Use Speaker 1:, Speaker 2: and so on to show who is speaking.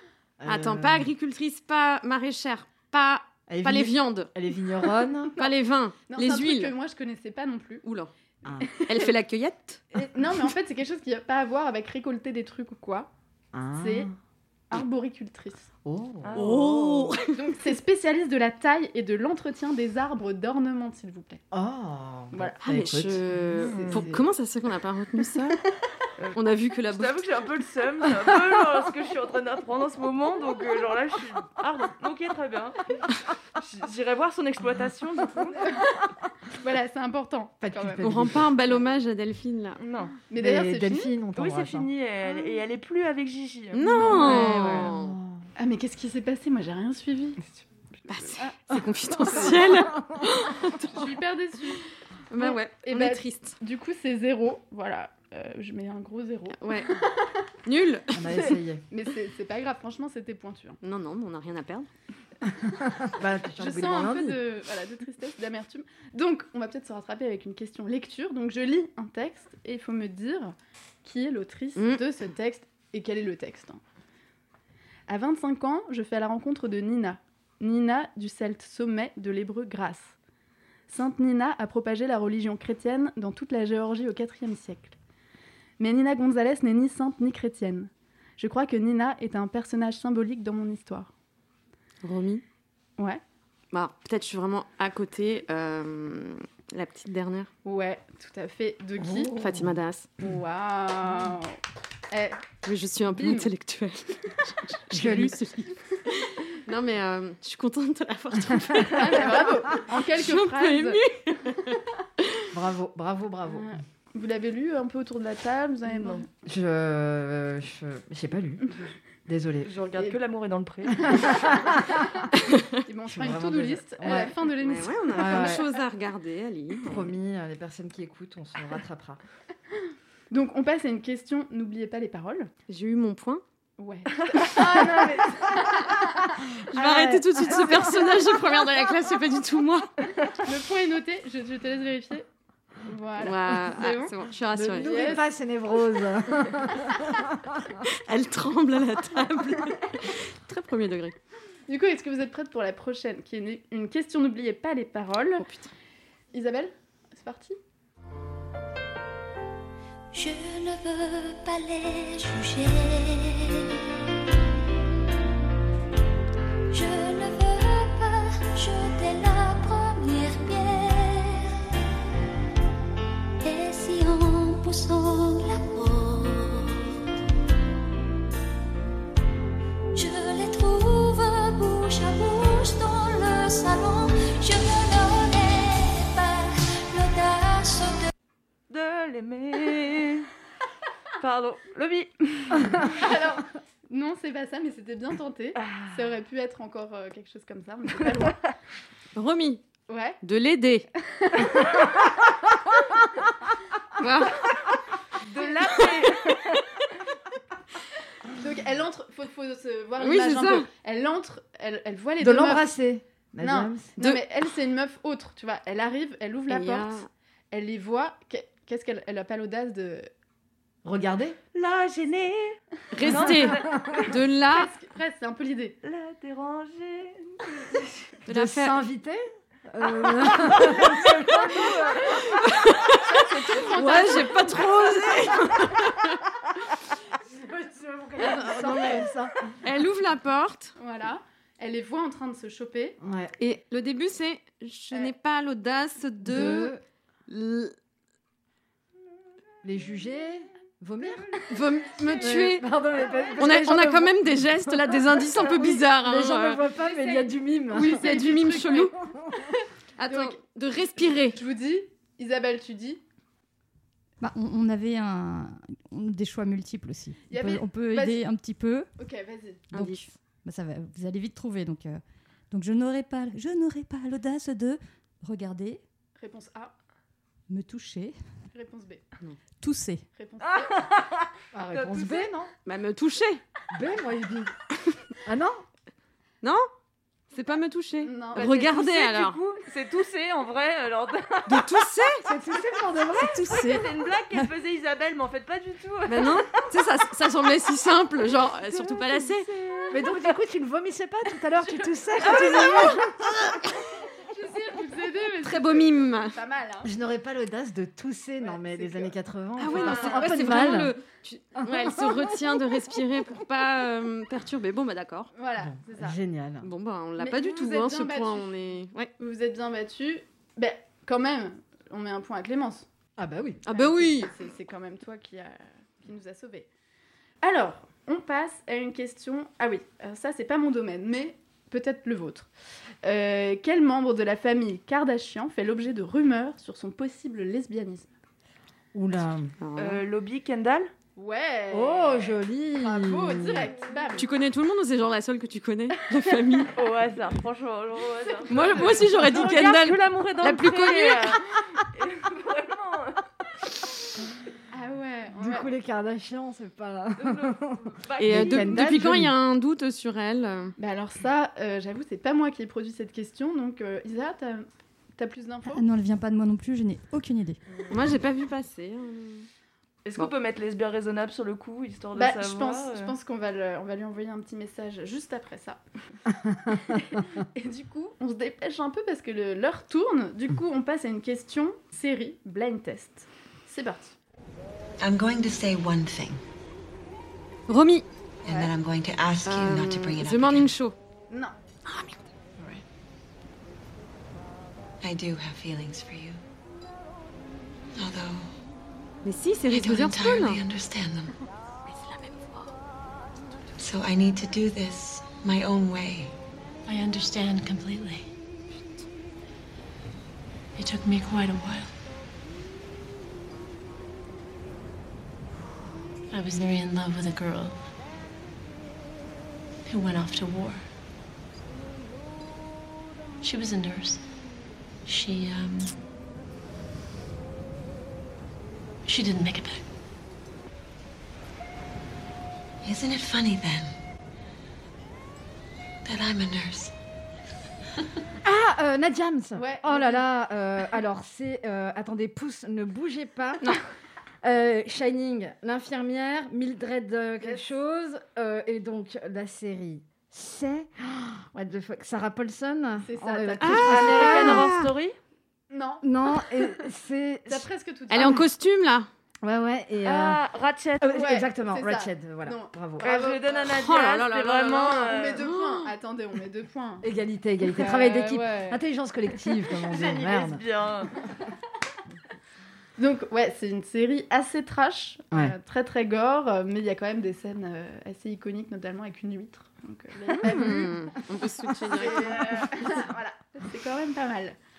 Speaker 1: Attends,
Speaker 2: Euh,
Speaker 1: pas agricultrice, pas maraîchère, pas,
Speaker 2: elle est
Speaker 1: pas les
Speaker 2: vigne-
Speaker 1: viandes,
Speaker 2: Elle est vigneronne.
Speaker 1: pas les vins,
Speaker 3: Non, c'est
Speaker 1: les
Speaker 3: un truc
Speaker 1: huiles.
Speaker 3: que moi je connaissais pas non plus.
Speaker 1: Oula.
Speaker 2: Ah.
Speaker 1: Elle fait la cueillette
Speaker 3: Et- non, mais en fait, c'est quelque chose qui n'a pas à voir avec récolter des trucs ou quoi.
Speaker 2: Ah.
Speaker 3: C'est arboricultrice.
Speaker 2: Oh.
Speaker 3: Ah.
Speaker 4: Oh.
Speaker 3: Donc, c'est spécialiste de la taille et de l'entretien des arbres d'ornement, s'il vous plaît.
Speaker 2: Oh.
Speaker 3: Voilà.
Speaker 1: Ah, mais
Speaker 2: Écoute.
Speaker 1: je...
Speaker 2: C'est-
Speaker 1: Pour- Comment ça se fait qu'on n'a pas retenu ça On a vu que la
Speaker 4: je
Speaker 1: bouche...
Speaker 4: t'avoue que j'ai un peu le seum, c'est un peu genre, ce que je suis en train d'apprendre en ce moment. Donc, euh, genre là, je suis. Ah, ok, très bien. J- J'irai voir son exploitation, du coup.
Speaker 3: Voilà, c'est important.
Speaker 2: Pas de
Speaker 3: quand même.
Speaker 2: culpabilité.
Speaker 1: On rend pas un bel hommage à Delphine, là.
Speaker 4: Non.
Speaker 3: Mais d'ailleurs, c'est
Speaker 2: Delphine,
Speaker 3: fini.
Speaker 2: on
Speaker 4: Oui,
Speaker 2: t'embrasse. hein.
Speaker 4: c'est fini. Elle, et elle est plus avec Gigi.
Speaker 1: Non
Speaker 3: Ah, mais qu'est-ce qui s'est passé Moi, j'ai rien suivi. Ah.
Speaker 1: Bah, c'est- C'est confidentiel
Speaker 3: Je suis hyper déçue.
Speaker 1: Bah ouais,
Speaker 3: Et
Speaker 1: on
Speaker 3: bah-
Speaker 1: est triste.
Speaker 3: Du coup, c'est zéro. Voilà. euh, je mets un gros zéro.
Speaker 1: Ouais. Nul
Speaker 2: On a essayé.
Speaker 3: Mais c'est c'est pas grave, franchement, c'était pointu. hein.
Speaker 1: Non, non, mais on n'a rien à perdre.
Speaker 2: Bah,
Speaker 3: Je sens un peu de, voilà, de tristesse, d'amertume. Donc, on va peut-être se rattraper avec une question lecture. Donc, je lis un texte et il faut me dire qui est l'autrice
Speaker 1: Mm.
Speaker 3: de ce texte et quel est le texte. À 25 ans, je fais la rencontre de Nina. Nina du celte sommet de l'hébreu Grasse. Sainte Nina a propagé la religion chrétienne dans toute la Géorgie au IVe siècle. Mais Nina Gonzalez n'est ni sainte ni chrétienne. Je crois que Nina est un personnage symbolique dans mon histoire.
Speaker 1: Romy
Speaker 3: Ouais.
Speaker 1: Bah, peut-être je suis vraiment à côté. euh, la petite dernière.
Speaker 3: Ouais, tout à fait. De qui
Speaker 2: Oh.
Speaker 1: Fatima Das.
Speaker 3: Waouh Eh,
Speaker 1: Mais je suis un peu
Speaker 3: Bim.
Speaker 1: intellectuelle. J'ai
Speaker 2: Joli.
Speaker 1: lu ce livre. Non, mais euh, je suis contente de l'avoir trouvé.
Speaker 3: ah, mais bravo En
Speaker 1: Je
Speaker 3: quelques
Speaker 1: suis un peu
Speaker 3: phrases.
Speaker 1: émue.
Speaker 2: Bravo, bravo, bravo.
Speaker 3: Ouais. Vous l'avez lu un peu autour de la table vous avez...
Speaker 4: Non.
Speaker 2: Je. je- J'ai pas lu. Désolée.
Speaker 4: Je regarde
Speaker 3: Et-
Speaker 4: que l'amour est dans le pré.
Speaker 3: Et bon,
Speaker 2: Je
Speaker 3: on fera
Speaker 2: suis
Speaker 3: une
Speaker 2: vraiment
Speaker 3: to-do
Speaker 2: désolée.
Speaker 3: list à la
Speaker 2: Ouais.
Speaker 3: fin de
Speaker 1: Mais
Speaker 3: l'émission.
Speaker 1: ouais, on a plein de
Speaker 2: Ouais.
Speaker 1: choses à regarder, Ali.
Speaker 2: Promis, euh, les personnes qui écoutent, on se rattrapera.
Speaker 3: Donc, on passe à une question. N'oubliez pas les paroles.
Speaker 1: J'ai eu mon point.
Speaker 3: Ouais. ah non, Ah mais...
Speaker 1: Je vais arrêter tout de suite ce personnage de première de la classe, c'est pas du tout moi.
Speaker 3: Le point est noté. Je, je te laisse vérifier. Voilà.
Speaker 1: Ouais,
Speaker 3: C'est
Speaker 1: ah,
Speaker 3: bon
Speaker 1: c'est bon, je suis
Speaker 2: Ne
Speaker 1: rassurée.
Speaker 2: nourris
Speaker 3: Yes.
Speaker 2: pas ces névroses.
Speaker 1: Elle tremble à la table. Très premier degré.
Speaker 3: Du coup, est-ce que vous êtes prête pour la prochaine Qui est une- une question. N'oubliez pas les paroles.
Speaker 1: Oh putain.
Speaker 3: Isabelle, c'est parti
Speaker 5: Je ne veux pas les juger. Je ne veux pas jeter la première pierre. Et si en poussant la porte, je les trouve bouche à bouche dans le salon, je n'aurai pas l'audace de
Speaker 4: De l'aimer. Pardon, Lobby.
Speaker 3: Alors, non, c'est pas ça, mais c'était bien tenté.
Speaker 1: Ah.
Speaker 3: Ça aurait pu être encore euh, quelque chose comme ça, mais c'est pas loin.
Speaker 1: Romy,
Speaker 3: Ouais.
Speaker 1: de l'aider. Ah,
Speaker 4: De la paix.
Speaker 3: Donc elle entre, faut, faut se voir
Speaker 1: Oui,
Speaker 3: l'image
Speaker 1: c'est
Speaker 3: un
Speaker 1: ça.
Speaker 3: peu. Elle entre, elle, elle voit les
Speaker 2: De
Speaker 3: deux meufs.
Speaker 2: l'embrasser. Nadia
Speaker 3: Non.
Speaker 2: James.
Speaker 3: Non
Speaker 1: De-
Speaker 3: mais elle c'est une meuf autre, tu vois. Elle arrive, elle ouvre la
Speaker 1: Et il y a-
Speaker 3: porte, elle les voit. Qu'est- Qu'est-ce qu'elle, elle a pas l'audace de.
Speaker 2: Regardez.
Speaker 4: La gêner.
Speaker 1: Rester. De la,
Speaker 3: Presque, presque, c'est un peu l'idée.
Speaker 4: La déranger.
Speaker 1: de
Speaker 2: De
Speaker 1: la faire.
Speaker 2: s'inviter. Euh,
Speaker 1: Ouais, j'ai pas trop osé.
Speaker 2: non, mais ça.
Speaker 1: Elle ouvre la porte
Speaker 3: Voilà. Elle les voit en train de se choper.
Speaker 2: Ouais.
Speaker 1: et le début c'est je n'ai pas l'audace de,
Speaker 2: De
Speaker 1: l-
Speaker 2: les juger, vomir.
Speaker 1: vom- me tuer.
Speaker 2: Pardon, mais pas-
Speaker 1: On a,
Speaker 2: les gens
Speaker 1: on a
Speaker 2: ne
Speaker 1: quand même des gestes là, des indices un peu
Speaker 2: Oui,
Speaker 1: bizarres.
Speaker 2: voient- Les gens
Speaker 1: hein,
Speaker 2: ne voient pas, mais il y a du mime.
Speaker 1: Oui, c'est du mime
Speaker 3: truc,
Speaker 1: chelou. Attends,
Speaker 3: Donc-
Speaker 1: de respirer.
Speaker 3: Je vous dis, Isabelle, tu dis.
Speaker 6: Bah, on, on avait un, on- des choix multiples aussi.
Speaker 3: Il y
Speaker 6: on,
Speaker 3: avait-
Speaker 6: peut, on peut
Speaker 3: vas-y.
Speaker 6: aider un petit peu.
Speaker 3: Ok, vas-y.
Speaker 6: Donc,
Speaker 1: Indice.
Speaker 6: bah, ça va, vous allez vite trouver. Donc, euh, donc je n'aurais pas, je n'aurais pas l'audace de regarder,
Speaker 3: Réponse A.
Speaker 6: me toucher,
Speaker 3: Réponse B.
Speaker 6: tousser.
Speaker 3: Réponse
Speaker 2: Ah, réponse B, non
Speaker 1: Bah, me toucher.
Speaker 2: B, moi, il dit. Ah non
Speaker 1: C'est pas me toucher.
Speaker 3: Non.
Speaker 4: Bah, c'est
Speaker 1: Regardez
Speaker 4: tousser,
Speaker 1: alors.
Speaker 4: Du coup, c'est tousser en vrai. Alors,
Speaker 1: De tousser
Speaker 2: C'est tout ça pour de vrai
Speaker 6: Tousser.
Speaker 4: c'était une blague qu'elle faisait Isabelle, mais en fait pas du tout.
Speaker 1: Bah non, tu sais, ça, ça semblait si simple, genre euh, surtout pas lassé. Ah
Speaker 2: Mais donc, du coup, tu ne vomissais pas tout à l'heure, tu toussais. quand tu disais-
Speaker 3: J'essaie de vous aider, mais
Speaker 1: Très beau mime.
Speaker 3: c'est pas mal. Hein.
Speaker 2: Je n'aurais pas l'audace de tousser. Non,
Speaker 3: Ouais,
Speaker 2: mais
Speaker 3: c'est
Speaker 2: les
Speaker 3: que-
Speaker 2: années 80.
Speaker 1: Ah ouais, non, c'est
Speaker 2: un
Speaker 1: en vrai,
Speaker 2: peu
Speaker 1: c'est
Speaker 2: de mal.
Speaker 1: vraiment le. tu- Ouais, elle se retient de respirer pour pas euh, perturber. Bon, bah d'accord.
Speaker 3: Voilà,
Speaker 2: Bon,
Speaker 3: c'est ça.
Speaker 2: Génial.
Speaker 1: Bon, bah on l'a
Speaker 3: Mais
Speaker 1: pas du
Speaker 3: vous
Speaker 1: tout,
Speaker 3: êtes
Speaker 1: hein,
Speaker 3: bien
Speaker 1: ce
Speaker 3: battus.
Speaker 1: point. On est. Ouais.
Speaker 3: Vous vous êtes bien battu. Ben, quand même, on met un point à Clémence.
Speaker 2: Ah bah oui.
Speaker 1: Ah, bah oui
Speaker 3: C'est- C'est quand même toi qui, a- qui nous a sauvés. Alors, on passe à une question. Ah oui, euh, ça, c'est pas mon domaine, mais peut-être le vôtre. Euh, quel membre de la famille Kardashian fait l'objet de rumeurs sur son possible lesbianisme
Speaker 2: Oula.
Speaker 1: Alors là,
Speaker 4: Euh, Lobby, Kendall
Speaker 3: Ouais
Speaker 2: Oh, joli.
Speaker 3: Bravo, direct Bam
Speaker 1: Tu connais tout le monde ou c'est genre la seule que tu connais La famille
Speaker 4: Au hasard, franchement, au hasard.
Speaker 1: moi, moi aussi j'aurais dit
Speaker 4: Regarde que
Speaker 1: Kendall.
Speaker 4: l'amour est dans
Speaker 1: la
Speaker 4: le
Speaker 1: plus
Speaker 4: pré, euh. Vraiment.
Speaker 3: Ah ouais
Speaker 2: coup, les Kardashians, c'est pas.
Speaker 3: Bah,
Speaker 1: Et euh, de-
Speaker 3: Kendall,
Speaker 1: depuis quand il y a
Speaker 3: jolie.
Speaker 1: un doute sur elle euh,
Speaker 3: Bah alors ça, euh, j'avoue, c'est pas moi qui ai produit cette question, donc euh, Isa, t'as as plus d'infos
Speaker 6: Ah non, elle vient pas de moi non plus, je n'ai aucune idée.
Speaker 1: Moi, j'ai pas vu passer. hein.
Speaker 4: Est-ce qu'on peut mettre lesbien raisonnable sur le coup, histoire de
Speaker 3: Bah,
Speaker 4: savoir
Speaker 3: je pense,
Speaker 4: euh,
Speaker 3: je pense qu'on va, le- on va lui envoyer un petit message juste après ça. et du coup, on se dépêche un peu parce que le- l'heure tourne. Du coup, on passe à une question série blind test. C'est parti.
Speaker 7: I'm going to say one thing,
Speaker 1: Romy, Um,
Speaker 7: and then I'm going to ask you not to bring it
Speaker 1: The
Speaker 7: up.
Speaker 1: Morning Show.
Speaker 3: Non.
Speaker 7: I do have feelings for you. Although
Speaker 1: Mais si, c'est Reese
Speaker 7: I don't
Speaker 1: Witherspoon.
Speaker 7: entirely understand them. So I need to do this my own way.
Speaker 8: I understand completely. It took me quite a while. I was very in love with a girl who went off to war. She was a nurse. She, um. She didn't make it back.
Speaker 7: Isn't it funny then that I'm a nurse?
Speaker 2: Ah, euh, Nadjams Oh là
Speaker 7: Nadia.
Speaker 2: là euh, Alors, c'est. euh, attendez, pouce, ne bougez pas. Euh, Shining, l'infirmière, Mildred euh, quelque chose, euh, et donc la série, c'est. Oh, what the fuck Sarah Paulson
Speaker 3: C'est
Speaker 2: Oh, euh,
Speaker 3: ça. t'as
Speaker 2: l'actrice
Speaker 3: presque-
Speaker 2: principale.
Speaker 1: Ah
Speaker 4: Story
Speaker 3: Ah Non.
Speaker 2: Non, et c'est.
Speaker 3: T'as presque tout dit.
Speaker 1: Elle est en costume là
Speaker 2: Ouais, ouais. Et,
Speaker 4: Ah, Ratchet.
Speaker 2: euh, exactement,
Speaker 3: c'est ça.
Speaker 2: Ratched, voilà.
Speaker 3: Non.
Speaker 2: Bravo.
Speaker 4: Ouais, je le donne à Nadia,
Speaker 2: Oh là là
Speaker 4: c'était
Speaker 2: là là
Speaker 4: vraiment...
Speaker 2: là.
Speaker 3: On
Speaker 4: euh,
Speaker 3: met deux points. Attendez, on met deux points.
Speaker 2: Égalité, égalité,
Speaker 3: Ouais,
Speaker 2: travail d'équipe,
Speaker 3: ouais.
Speaker 2: intelligence collective, comme on dit.
Speaker 4: Jenny
Speaker 2: Ah, Merde.
Speaker 4: Lesbien.
Speaker 3: Donc ouais, c'est une série assez trash,
Speaker 2: Ouais.
Speaker 3: euh, très très gore, euh, mais il y a quand même des scènes euh, assez iconiques, notamment avec une huître. Donc, euh, là, il y a pas vu.
Speaker 1: On peut switcher
Speaker 3: Et, euh,
Speaker 1: directement.
Speaker 3: voilà, c'est quand même pas mal.